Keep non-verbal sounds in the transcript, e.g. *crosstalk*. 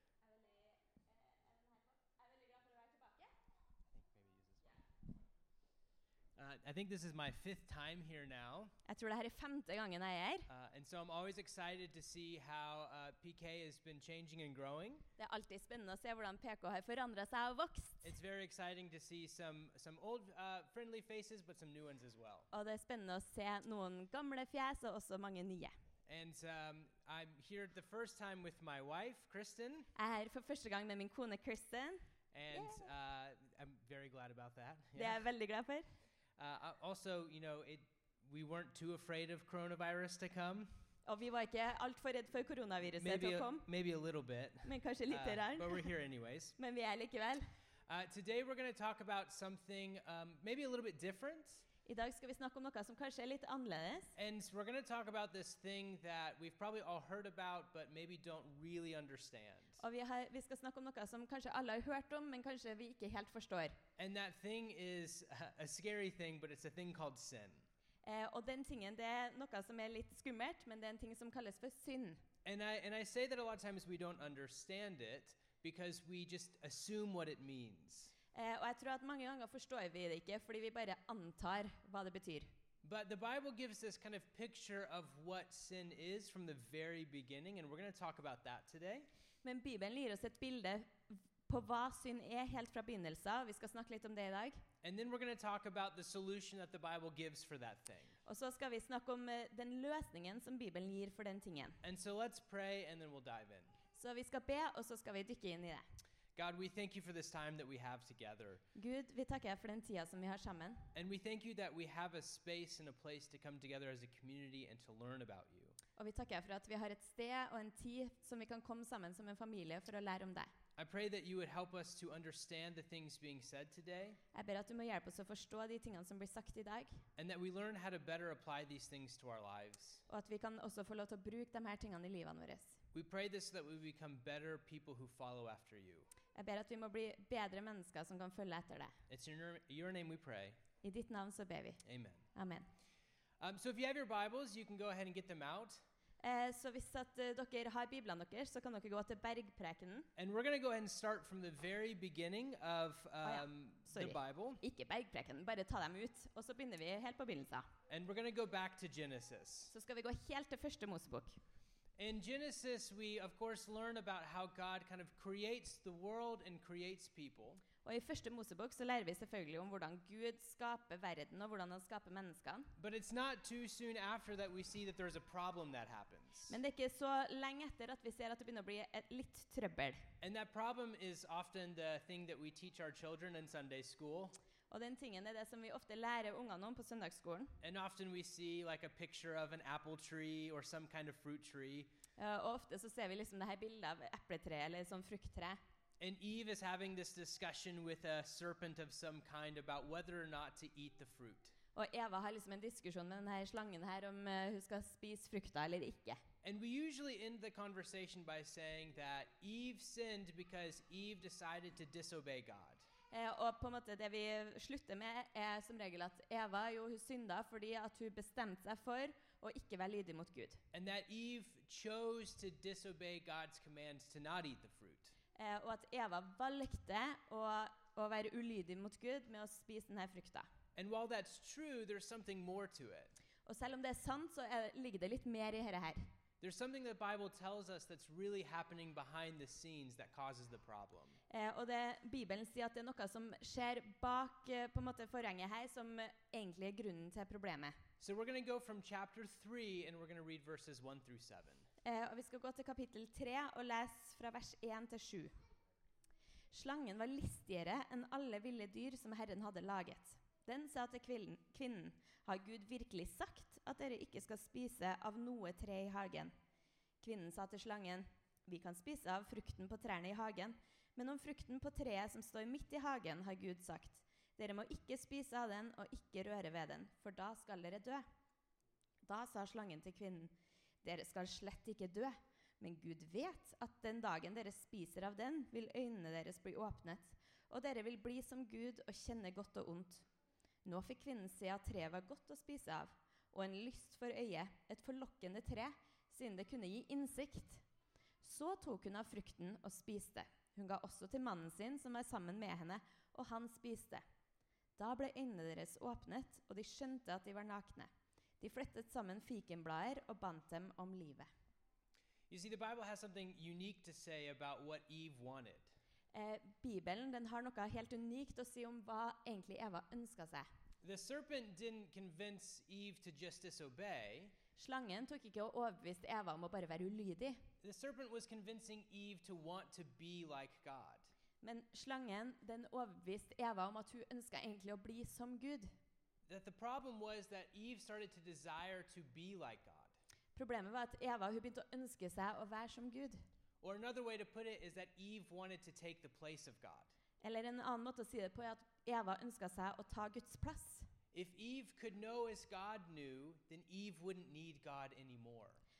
Uh, I think this is my fifth time here now, Jeg tror det her er femte gangen jeg er her. uh, and so I'm always excited to see how uh, PK has been changing and growing. Det er alltid spennende å se hvordan PK har forandra seg og vokst. It's very exciting to see some some old uh, friendly faces, but some new ones as well. Og det er spennende å se noen gamle fjes og også mange nye. And um, I'm here the first time with my wife, Kristen, Jeg er her for første gang med min kone Kristen. and uh, I'm very glad about that. Det er jeg veldig glad for. Uh, I- also, you know, it we weren't too afraid of coronavirus to come. Og vi var ikke altfor redd for koronaviruset Maybe til å a, komme, maybe a little bit, men kanskje litt uh, but redd. we're here anyways. Men vi er likevel. Uh, today we're going to talk about something um, maybe a little bit different, I dag skal vi snakke om noe som kanskje er litt annerledes. and s- we're going to talk about this thing that we've probably all heard about, but maybe don't really understand. Og vi, har, vi skal snakke om noe som kanskje alle har hørt om, men kanskje vi ikke helt forstår. And that thing is *laughs* uh, a scary thing, but it's a thing called sin. Eh, og den tingen, det er noe som er litt skummelt, men det er en ting som kalles for synd. And I, and I say that a lot of times we don't understand it because we just assume what it means. Eh, og jeg tror at mange ganger forstår vi det ikke, fordi vi bare antar hva det betyr. But the Bible gives this kind of picture of what sin is from the very beginning, and we're going to talk about that today. Men Bibelen gir oss et bilde på hva synd er helt fra begynnelsen av. Vi skal snakke litt om det i dag. And then we're going to talk about the solution that the Bible gives for that thing. Og så skal vi snakke om eh, den løsningen som Bibelen gir for den tingen. And so let's pray, and then we'll dive in. Så vi skal be, og så skal vi dykke inn i det. God, we thank you for this time that we have together. Gud, vi takker deg for den tida som vi har sammen. And we thank you that we have a space and a place to come together as a community and to learn about you. Og vi takker deg for at vi har et sted og en tid som vi kan komme sammen som en familie for å lære om deg. I pray that you would help us to understand the things being said today Jeg ber at du må hjelpe oss å forstå de tingene som blir sagt i dag, and that we learn how to better apply these things to our lives. og at vi kan også få lov til å bruke de her tingene i livene våre. We pray this so that we become better people who follow after you. Jeg ber at vi må bli bedre mennesker som kan følge etter deg. It's in your, your name we pray. I ditt navn så ber vi. Amen. Amen. Um, so if you have your Bibles, you can go ahead and get them out. Eh, så hvis at eh, dere har biblene deres, så kan dere gå til Bergprekenen. And we're going to go ahead and start from the very beginning of Oh, yeah. um, the Sorry. Bible. Ikke Bergprekenen, bare ta dem ut. Og så begynner vi helt på begynnelsen. And we're going to go back to Genesis. Så skal vi gå helt til første Mosebok. In Genesis, we of course learn about how God kind of creates the world and creates people. Og i første Mosebok så lærer vi selvfølgelig om hvordan Gud skaper verden, og hvordan han skaper menneskene. But it's not too soon after that we see that there's a problem that happens. Men det er ikke så lenge etter at vi ser at det begynner å bli et litt trøbbel. And that problem is often the thing that we teach our children in Sunday school. Og den tingen er det som vi ofte lærer ungene om på søndagsskolen. And often we see like a picture of an apple tree or some kind of fruit tree. Eh, Og ofte så ser vi liksom det her bildet av epletre eller sånn frukttre. And Eve is having this discussion with a serpent of some kind about whether or not to eat the fruit. Og Eva har liksom en diskusjon med denne slangen her om eh, hun skal spise frukta eller ikke. And we usually end the conversation by saying that Eve sinned because Eve decided to disobey God. Eh, Og på en måte det vi slutter med, er som regel at Eva jo hun synda fordi at hun bestemte seg for å ikke være lydig mot Gud. And that Eve chose to disobey God's commands to not eat the fruit. Eh, Og at Eva valgte å, å være ulydig mot Gud med å spise denne frukta. And while that's true, there's something more to it. Og selv om det er sant, så er, ligger det litt mer i dette her. There's something the Bible tells us that's really happening behind the scenes that causes the problem. Eh, og det, Bibelen sier at det er noe som skjer bak eh, på en måte forhenget her, som eh, egentlig er grunnen til problemet. So we're going to go from chapter 3 and we're going to read verses 1 through 7. Eh, og Vi skal gå til kapittel 3 og lese fra vers 1 til 7. Slangen var listigere enn alle ville dyr som Herren hadde laget. Den sa til kvinnen, kvinnen, har Gud virkelig sagt at dere ikke skal spise av noe tre i hagen? Kvinnen sa til slangen, vi kan spise av frukten på trærne i hagen, men om frukten på treet som står midt i hagen, har Gud sagt, dere må ikke spise av den og ikke røre ved den, for da skal dere dø. Da sa slangen til kvinnen, dere skal slett ikke dø, men Gud vet at den dagen dere spiser av den, vil øynene deres bli åpnet, og dere vil bli som Gud og kjenne godt og ondt. Nå fikk kvinnen se at treet var godt å spise av, og en lyst for øyet, et forlokkende tre, siden det kunne gi innsikt. Så tok hun av frukten og spiste. Hun ga også til mannen sin som var sammen med henne, og han spiste. Da ble øynene deres åpnet, og de skjønte at de var nakne. De flettet sammen fikenblader og bandt dem om livet. You see, the Bible has something unique to say about what Eve wanted. Eh, Bibelen den har noe helt unikt å si om hva egentlig Eva ønska seg. The serpent didn't convince Eve to just disobey, Slangen tok ikke og overbeviste Eva om å bare være ulydig, the serpent was convincing Eve to want to be like God. men slangen den overbeviste Eva om at hun ønska egentlig å bli som Gud. That the problem was that Eve started to desire to be like God. Problemet var at Eva hun begynte å ønske seg å være som Gud. Or another way to put it is that Eve wanted to take the place of God. Eller en annen måte å si det på er at Eva ønska seg å ta Guds plass. If Eve could know as God knew, then Eve wouldn't need God anymore.